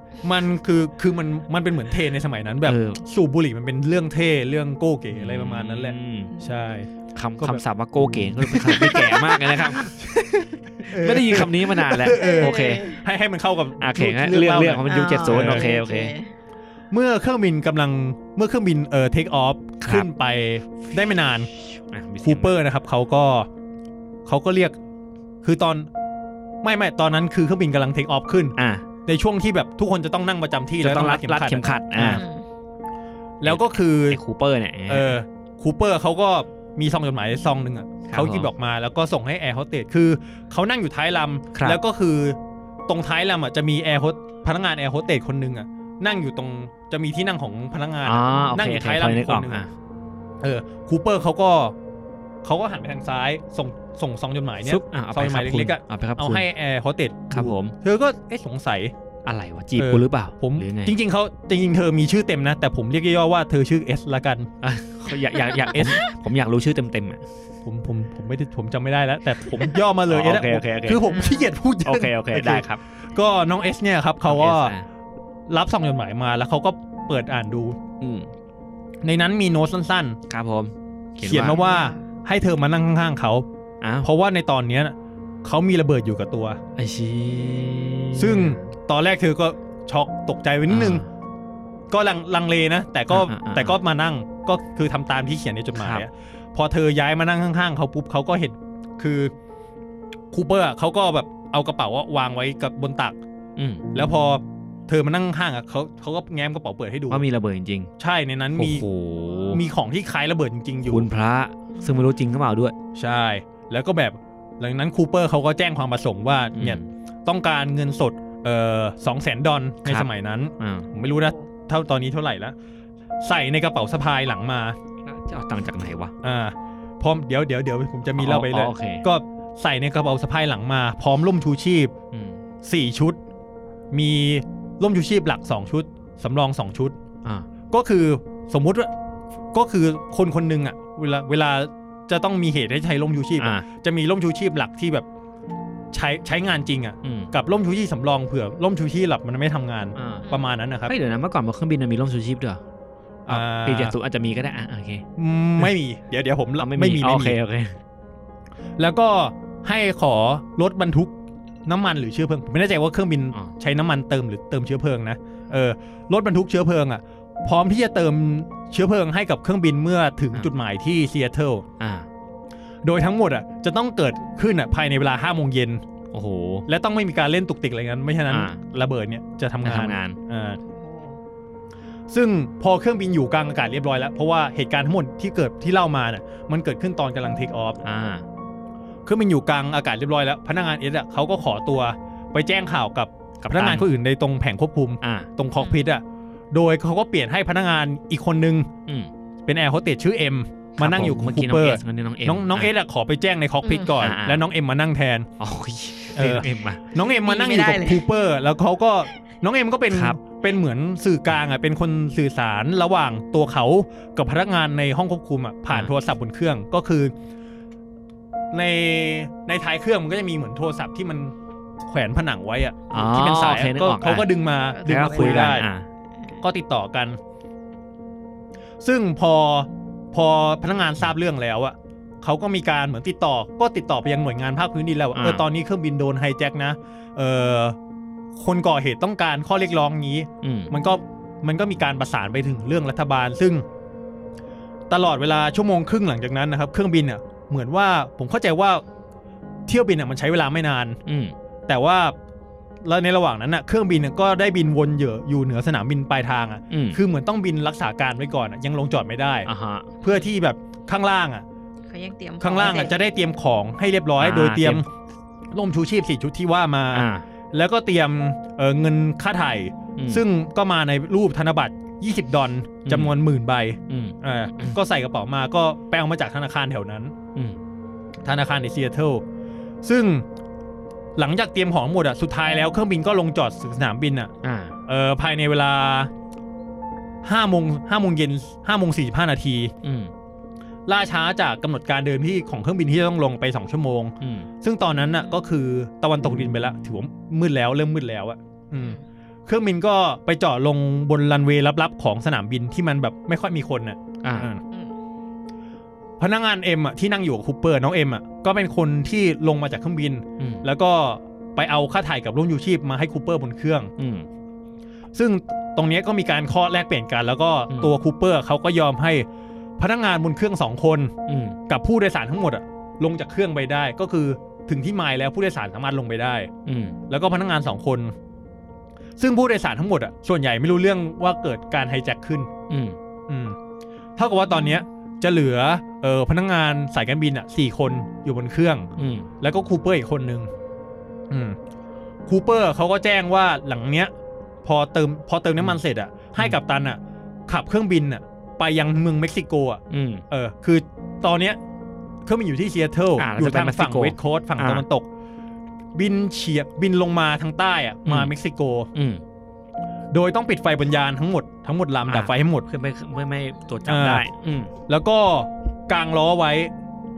มันคือคือมันมันเป็นเหมือนเทรนในสมัยนั้นแบบ เออ สูบบุหรี่มันเป็นเรื่องเท่เรื่องโก้เก๋อะไรประมาณนั้นแหละ อืม ใช่ คำ ก็แบบ คำศัพท์ว่าโกเก๋ก็เป็นคำที่แก่มากเลยนะครับไม่ได้ยินคำนี้มานานแล้วโอเค ให้ให้มันเข้ากับ อ่ะโอเคงั้นเรื่องเรื่องของมันยุคเจ็ดศูนย์ า โอเคโอเค เมื่อเครื่องบินกำลังเมื่อเครื่องบินเอ่อเทคออฟ ครับ ขึ้นไปได้ไม่นาน อ่ะมีสี คู ยง เปอร์นะครับเขาก็เขาก็เรียกคือตอนไม่ไม่ตอนนั้นคือเครื่องบินกำลังเทคออฟขึ้น อ่ะ ในช่วงที่แบบทุกคนจะต้องนั่งประจำที่ จะ แล้ว ต้ ต้ อ อง ง รั รั ด ด รัดเข็ เข็ ม ม ขั ขั ด ด อ่ะ อืม แล้วก็คือ ไอ้คูเปอร์เนี่ย เออคูเปอร์เขาก็มีซองจดหมายซองหนึ่งอ่ะ ครับ เขาหยิบออกมาแล้วก็ส่งให้แอร์โฮสเตสคือเขานั่งอยู่ท้ายคลรับ ำแล้วก็คือตรงท้ายลำอ่ะจะมีแอร์โฮสพนักงานแอร์โฮสเตสคนหนึ่งอ่ะนั่งอยู่ตรงจะมีที่นั่งของพนักงาน อ๋อโอ นั่ง เค อยู่ โอเค ท้าย พอ ลำ นึก ค อน อก หนึ่ง อ่ะ เออคูเปอร์เขาก็เขาก็หันไปทางซ้ายส่งส่งซองจดหมายเนี่ย ซุปอ่ะเอาไปค ซอยห รับมาย คุณ เล็กๆอะ เอาไปครับ เอา คุณ ให้แอร์โฮสเตส ครับผม เธอก็เอ๊ะสงสัย อะไรวะจีบ เออ กูหรือเปล่า ผม หรือไง จริงๆเขาจริงๆเธอมีชื่อเต็มนะ แต่ผมเรียกย่อๆว่าเธอชื่อเอสละกัน อยากอยากอยากเอสผมอยากรู้ชื่อเต็มๆอ่ะ ผมผมผมไม่ได้ผมจำไม่ได้แล้ว แต่ผมย่อมาเลย อ๋อ นะ โอเคโอเคโอเค คือผมขี้เกียจพูดเย โอ อะ เคโอเคได้ครับ ก็น้องเอสเนี่ยครับเขาก็ อสอ่ะ รับส่งจดหมายมาแล้วเขาก็เปิดอ่านดู อืม ในนั้นมีโน้ตสั้น ครับผม ๆ เขียนมาว่าให้เธอมานั่งข้างๆเขา อ้าว เพราะว่าในตอนเนี้ยน่ะเขามีระเบิดอยู่กับตัว ไอชี ซึ่งตอนแรกเธอก็ช็อกตกใจไปนิดนึง อ่า ก็ลังลังเลนะ แต่ก็ อ่าอ่าอ่า แต่ก็มานั่งก็คือทำตามที่เขียนในจดหมายอะพอเธอย้ายมานั่งข้างๆเขาปุ๊บเขาก็เห็นคือคูเปอร์อะเขาก็แบบเอากระเป๋าอะวางไว้กับบนตัก ืม แล้วพอเธอมานั่งข้างๆอะเขาเขาก็แง้มกระเป๋าเปิดให้ดู ว่ามีระเบิดจริง ใช่ในนั้น ๆโอ้ มี โห มีของที่คล้ายระเบิดจริงๆอยู่ คุณพระ ซึ่งไม่รู้จริงก็เปล่าด้วย ใช่ แล้วก็แบบหลังนั้นคูเปอร์เขาก็แจ้งความประสงค์ว่า อืม เนี่ยต้องการเงินสดเอ่อสองแสนดอลคในรับ สมัยนั้น อ่า ผมไม่รู้นะเท่าตอนนี้เท่าไหร่ละ ใส่ในกระเป๋าสะพายหลังมา แล้วจะเอาตังค์จากไหนวะ อ่าพร้อมเดี๋ยวเดี๋ยวเดี๋ยวผมจะมี อ๋อ เล่าไปเล อ๋ ย อโอเค ก็ใส่ในกระเป๋าสะพายหลังมา พร้อมร่มชูชีพ อืม 4 ชุด มีร่มชูชีพหลัก 2 ชุด สำรอง 2 ชุด อ่า ก็คือสมมุติว่าก็คือคนคนหนึ่งอ่ะเวลาเวลาจะต้องมีเหตุให้ใช้ร่มชูชีพอะ อ่า จะมีร่มชูชีพหลักที่แบบใช้ใช้งานจริงอ่ะ อืม กับร่มชูชีพสำรองเผื่อร่มชูชีพหลักมันไม่ทำงาน อ่า ประมาณนั้นนะครับ เฮ้ยเดี๋ยวนะเมื่อก่อนบนเครื่องบินมันมีร่มชูชีพด้วยเหรออ่ะ อ่า ปีเจ็ดศูนย์อาจจะมีก็ได้อ่ะโอเค อืมไม่มีเดี๋ยวเดี๋ยวผม เราไม่ ไม่ มี มี อ๋อ ไม่ โอเค มี โอเค แล้วก็ให้ขอรถบรรทุกน้ำมันหรือเชื้อเพลิงผมไม่แน่ใจว่าเครื่องบิน อ่า ใช้น้ำมันเติมหรือเติมเชื้อเพลิงนะเออรถบรรทุกเชื้อเพลิงอ่ะ พร้อมที่จะเติมเชื้อเพลิงให้กับเครื่องบินเมื่อถึงจุดหมายที่ซีแอตเทิล อ่า โดยทั้งหมดอ่ะจะต้องเกิดขึ้นอ่ะภายในเวลา5โมงเย็น โอ้โห และต้องไม่มีการเล่นตุกติกอะไรงั้น ไม่ฉะนั้น อ่า ระเบิดเนี่ยจะน่างทำาน ทำงาน อ่าซึ่งพอเครื่องบินอยู่กลางอากาศเรียบร้อยแล้วเพราะว่าเหตุการณ์ทั้งหมดที่เกิดที่เล่ามาน่ะมันเกิดขึ้นตอนกำลังเทคออฟ อ่า เครื่องบินอยู่กลางอากาศเรียบร้อยแล้ว พนักงานเอสอ่ะเขาก็ขอตัวไปแจ้งข่าวกับ กับ พนักงานคนอื่นในตรงแผงควบคุม อ่า ตรงคอกพิทอ่ะโดยเขาก็เปลี่ยนให้พนักงานอีกคนนึง อืม เป็นแอร์โฮสเตสชื่อเอ็มมานั่งอยู่กับ เมื่อ คู กี้ เป น้อ อเองร์ สคนนี้น้องเอ็ม น้องน้องเอสอ่ะขอไปแจ้งในคอกพิทก่อน อ่า แล้วน้องเอ็มมานั่งแทน โอ้ย เอน้อองเอ็มมา น้องเอ็มมานั่งอยู่กัหบนีไม่ได้เลย คูเปอร์แล้วเขาก็น้องเอ็มก็เป็น ครับ เป็นเหมือนสื่อกลางอ่ะเป็นคนสื่อสารระหว่างตัวเขากับพนักงานในห้องควบคุมอ่ะผ่านโทรศัพท์บนเครื่องก็คือ ในในท้ายเครื่องมันก็จะมีเหมือนโทรศัพท์ที่มันแขวนผนังไว้อ่ะ อ๋อ ที่เป็นสาโอยอะ เคนึก ก็ ออก เขาก็ อ่ะ ดึงมาดึง แล้ว มา ก็ คุย กัน ได้ อ่า ก็ติดต่อกัน ซึ่งพอพอพนักงานทราบเรื่องแล้วอะเขาก็มีการเหมือนติดต่อ ก็ติดต่อไปยังหน่วยงานภาคพื้นดินแล้วว่า อ่า เออตอนนี้เครื่องบินโดนไฮแจ็คนะ เออคนก่อเหตุต้องการข้อเรียกร้องนี้ อืม มันก็มันก็มีการประสานไปถึงเรื่องรัฐบาล ซึ่ง ตลอดเวลาชั่วโมงครึ่งหลังจากนั้นนะครับ เครื่องบินเนี่ยเหมือนว่าผมเข้าใจว่าเที่ยวบินเนี่ยมันใช้เวลาไม่นาน อืม แต่ว่าแล้วในระหว่างนั้นน่ะเครื่องบินน่ะก็ได้บินวนเหยอะอยู่เหนือสนามบินปลายทางอ่ะ อืม คือเหมือนต้องบินรักษาการไว้ก่อนอะยังลงจอดไม่ได้ อ่าฮะ เพื่อที่แบบข้างล่างอ่ะ เขายังเตรียม ข้างล่างอ่ะ เสร็ จะได้เตรียมของให้เรียบร้อย อ่า โดยเตรียม เตรี ร่มชูชีพสี่ชุดที่ว่ามา อ่า แล้วก็เตรียมเอ่อเงินค่าไถ่ อืม ซึ่งก็มาในรูปธนบัตร 20 ดอล อืม จำนวนหมื่นใบ อืม เอ่อก็ใส่กระเป๋ามาก็ไปเอามาจากธนาคารแถวนั้น อืม ธนาคารในซีแอตเทิลซึ่งหลังจากเตรียมของหมดอ่ะสุดท้ายแล้วเครื่องบินก็ลงจอดสนามบินอ่ะ อ่า เออภายในเวลาห้าโมงห้าโมงเย็นห้าโมงสี่ห้านาที อืม ล่าช้าจากกำหนดการเดินที่ของเครื่องบินที่จะต้องลงไป 2 ชั่วโมง อืม ซึ่งตอนนั้นน่ะก็คือตะวันตกดินไปแล้วถือว่ามืดแล้วเริ่มมืดแล้วอะอืมเครื่องบินก็ไปจอดลงบนรันเวย์ลับๆ ของสนามบินที่มันแบบไม่ค่อยมีคนน่ะ อ่า อืม อืม พนักงานเอ็มอะที่นั่งอยู่กับคูเปอร์น้องเอ็มอะก็เป็นคนที่ลงมาจากเครื่องบิน อืม แล้วก็ไปเอาค่าถ่ายกับร่มยูชีพมาให้คูเปอร์บนเครื่อง อืม ซึ่งตรงเนี้ยก็มีการข้อแลกเปลี่ยนกัน แล้วก็ อืม ตัวคูเปอร์เขาก็ยอมให้พนักงานบนเครื่องสองคน อืม กับผู้โดยสารทั้งหมดอะลงจากเครื่องไปได้ ก็คือถึงที่หมายแล้วผู้โดยสารสามารถลงไปได้ อืม แล้วก็พนักงานสองคน ซึ่งผู้โดยสารทั้งหมดอะส่วนใหญ่ไม่รู้เรื่องว่าเกิดการไฮแจ็คขึ้น อืม อืมเท่ากับว่าตอนเนี้ยจะเหลือเออพนักงานสายการบินอะสี่คนอยู่บนเครื่อง อืม แล้วก็คูเปอร์อีกคนนึงอืมคูเปอร์เขาก็แจ้งว่าหลังเนี้ย พอเติมพอเติมน้ำมันเสร็จอะให้กับตันอะขับเครื่องบินอะไปยังเมืองเม็กซิโกอะ อืม เออคือตอนเนี้ยเครื่องบินอยู่ที่ซีแอตเทิล อ่าแล้ว อยู่ จะไป ทางฝั่ง Mexico เวสต์โคสต์ฝั่ง อ่า ตะวันตก บินเฉียบบินลงมาทางใต้อะ อืม มาเม็กซิโก อืม โดยต้องปิดไฟบนยานทั้งหมดทั้งหมดลำ อ่า ดับไฟให้หมด คือไม่ไม่ไม่ตรวจ เออ จำได้ อืม แล้วก็กางล้อไว้